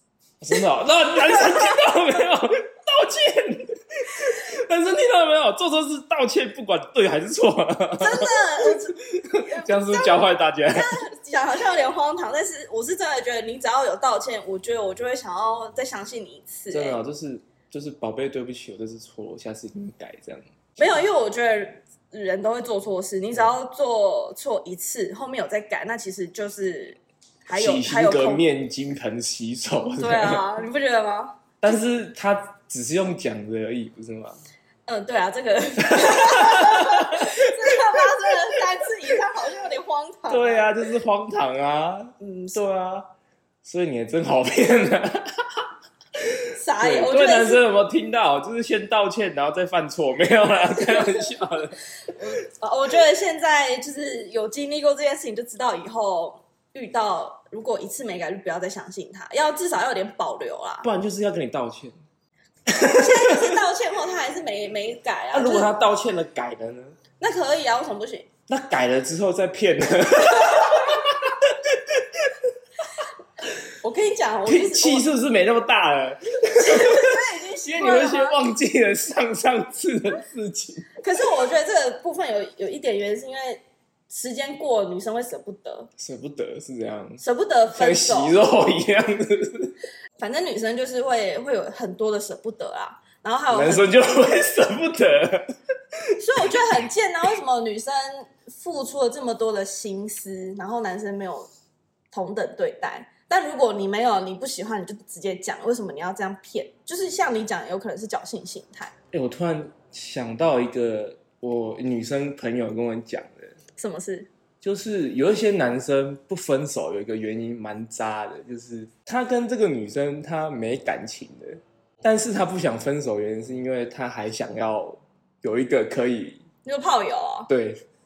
真的、哦？那男生听到没有？道歉。男生听到没有？做错事道歉，不管对还是错，真的， 我这样是不是教坏大家？讲好像有点荒唐，但是我是真的觉得你只要有道歉，我觉得我就会想要再相信你一次、真的、欸哦，就是就是宝贝，对不起，我这次错了，我下次一定改。这样没有，因为我觉得人都会做错事，你只要做错一次，后面有再改，那其实就是还有洗还心有革空。面、金盆洗手。对啊，你不觉得吗？但是他只是用讲的而已，不是吗？嗯，对啊，这个 这个发生啊了三次以上，好像有点荒唐。对，啊，就是荒唐啊，嗯，对啊。所以你也真好骗啊！傻对眼，哎我各觉位男得生是有没有听到？就是先道歉，然后再犯错，没有啦，开玩笑的。呃我觉得现在就是有经历过这件事情，就知道以后遇到如果一次没改，就不要再相信他，要至少要有点保留啦。 不然就是要跟你道歉。就是道歉后他还是没没改那、啊，如果就是他道歉了改了呢？那可以啊，为什么不行？那改了之后再骗呢？我跟你讲，我就脾是 气我是不是没那么大了？他已经习因为惯你会了先啊。忘记了上上次的事 情。可是我觉得这个部分有有一点原因，是因为时间过了，女生会舍不得，舍不得是这样，舍不得像分洗手。肉一样，是不是反正女生就是会会有很多的舍不得啊，然后还有很男生就会 舍不得。所以我觉得很贱啊！为什么女生付出了这么多的心思，然后男生没有同等对待？但如果你没有，你不喜欢，你就直接讲，为什么你要这样骗？就是像你讲，有可能是侥幸心态。哎、我突然想到一个我女生朋友跟我讲的，什么事？就是有一些男生不分手有一个原因蛮渣的，就是他跟这个女生他没感情的，但是他不想分手，原因是因为他还想要有一个可以你说炮友哦，对